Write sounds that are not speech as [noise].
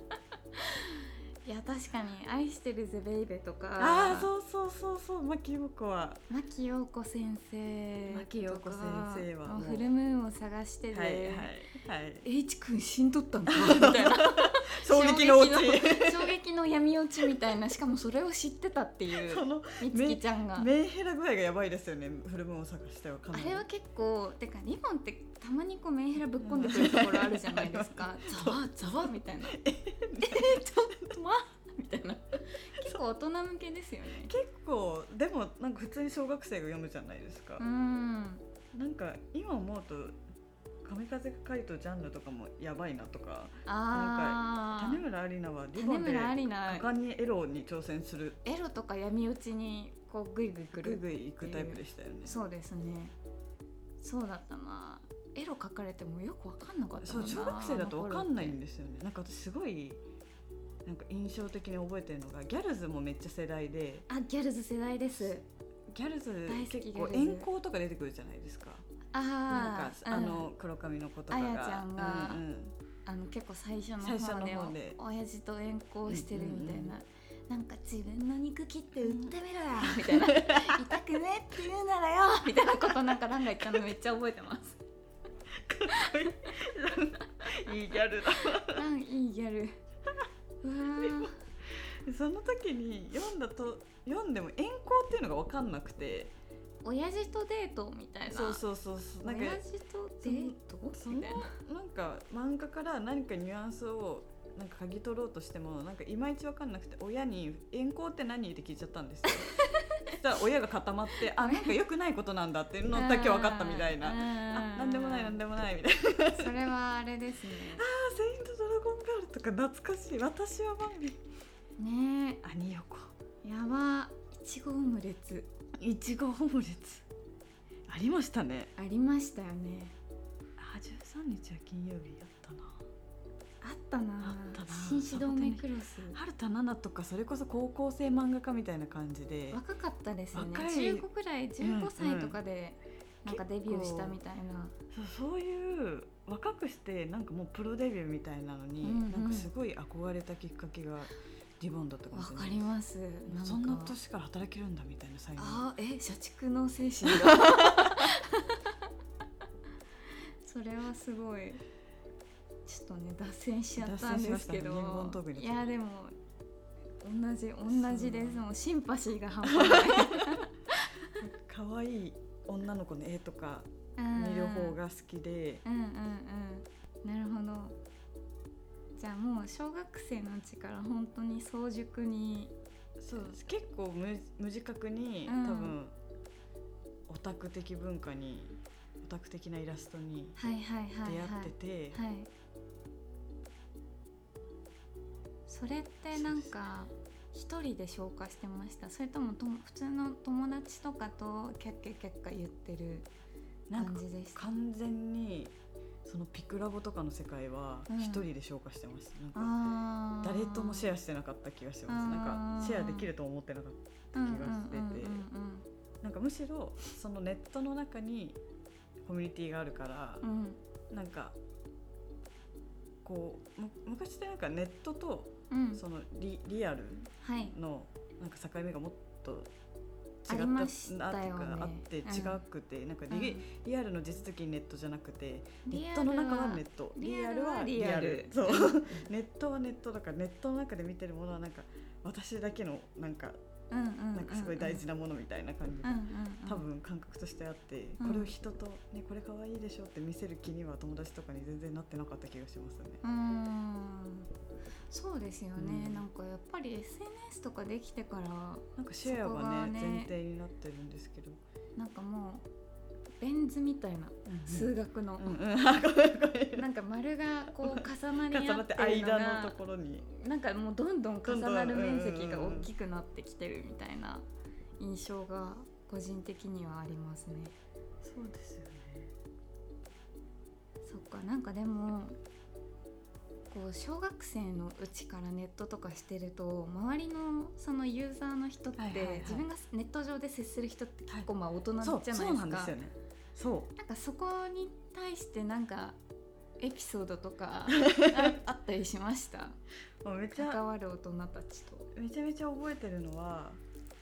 いや確かに「愛してるぜベイベ」とかああそうそうそうそう牧陽子は牧陽子先生牧陽子先生はもうフルムーンを探してはいで、はいはいえいちくん死んどった [laughs] んかみたいな衝撃のうち衝撃の衝撃の闇落ちみたいなしかもそれを知ってたっていうそのみつきちゃんがあメンヘラ具合がやばいですよねフルムーンを探してはかなりれは結構てかリボンってたまにこうメンヘラぶっこんでくるところあるじゃないです [laughs] かざわざわみたいなえちょっとまみたいな結構大人向けですよね結構でもなんか普通に小学生が読むじゃないですかう、んなんか今思うと神風カイトジャンルとかもやばいなとかあ種村アリナはーリボ種ンで村ありな果敢にエロに挑戦するエロとか闇落ちにこうグイグイ来ぐいるぐい行くタイプでしたよねそうですねそうだったなエロ書かれてもよくわかんなかったそもんうな小学生だと分かんないんでですよねなんか私すごいなんか印象的に覚えてるのがギャルズもめっちゃ世代であギャルズ世代ですギャルズ大好き結構ギャルズ遠行とか出てくるじゃないですかあーなんか、うんあの黒髪の子とかがあやちゃんがうんうんあの結構最初の最初方ので方でお親父と遠行してるみたいな、うんうんうんなんか自分の肉切って売ってみろよみたいな痛くねって言うならよみたいなことなんかランが言ったのめっちゃ覚えてます [laughs] いいギャルだ [laughs] ランいいギャルうわーその時に読んだと読んでも遠行っていうのが分かんなくて親父とデートみたいなそうそうそうそうなんか親父とデートそのみたいななんか漫画から何かニュアンスをなんか嗅ぎ取ろうとしてもなんかいまいち分かんなくて親に「遠行って何?」って聞いちゃったんですよ。 [laughs] そしたら親が固ま [laughs] って「あなんか良くないことなんだ」っていうのだけ分かったみたいな「あなんでもないなんでもない」みたいな「もそれはあれですねあセイント・ドラゴンガール」とか懐かしい「私はバンビ」ね「兄横」えやばいちごオムレツ「いちごオムレツ」ありましたねありましたよねあ13日は金曜日やったなあったなあったな紳士同盟クロス春田奈々とかそれこそ高校生漫画家みたいな感じで若かったですよね若い15くらい15歳とかでなんかデビューしたみたいなそうそういう若くしてなんかもうプロデビューみたいなのに、うんうんなんかすごい憧れたきっかけがリボンだったかもわしれかないりますなんかそんな年から働けるんだみたいな才能あーえ社畜の精神 [laughs] がそれはすごいちょっとね脱線しちゃったんですけど、脱線しましたねリンゴの飛びのいやでも同じ同じですもうシンパシーが半 [laughs] 端ない可愛い女の子の絵とかうん見る方が好きで、うんうんうんなるほどじゃあもう小学生のうちから本当に早熟にそう結構無無自覚に、うん多分オタク的文化にオタク的なイラストにはいはい出は会いはいってて、はいそれってなんか一人で消化してましたそれともとも普通の友達とかとキャッキャキャッキャ言ってるなんか感じでした完全にそのピクラボとかの世界はうん一人で消化してました、なんかあー誰ともシェアしてなかった気がしますなんかシェアできると思ってなかったうんうん気がしててうんうんなんかむしろそのネットの中にコミュニティがあるから、うんうんなんかこうむ昔ってなんかネットとうんそのリリアルはいのなんか境目がもっとあ違っりたましたなよねとかあって違くて、なんかリ,、リアルの地続きにネットじゃなくてネリアルットはの中はネットリアルはリアルリアそルう [laughs] ネットはネットだからネットの中で見てるものはなんか私だけのなんかうんうんうんうんなんかすごい大事なものみたいな感じうんうんうん多分感覚としてあって、うんこれを人と、ね、これ可愛いでしょって見せる気には友達とかに全然なってなかった気がしますね。うーんそうですよね、うんなんかやっぱり SNS とかできてからなんかシェアそこががねね前提になってるんですけど、なんかもうベン図みたいな数学の、うんうん、 [laughs] あごめんごめんなんか丸がこう重なり重合なっっててるのが間のところになんかもうどんどん重なるどんどん面積が大きくなってきてるみたいな印象が個人的にはありますね。そうですよねそっかなんかでもこう小学生のうちからネットとかしてると周りのそのユーザーの人って、はいはいはい自分がネット上で接する人って結構まあ大人じゃそうないですか、そうなんでなすよねそんかそこに対してなんかエピソードと [laughs] かああったりしましたうもうめち関ゃわる大人たちと。めちゃめちゃ覚えてるのは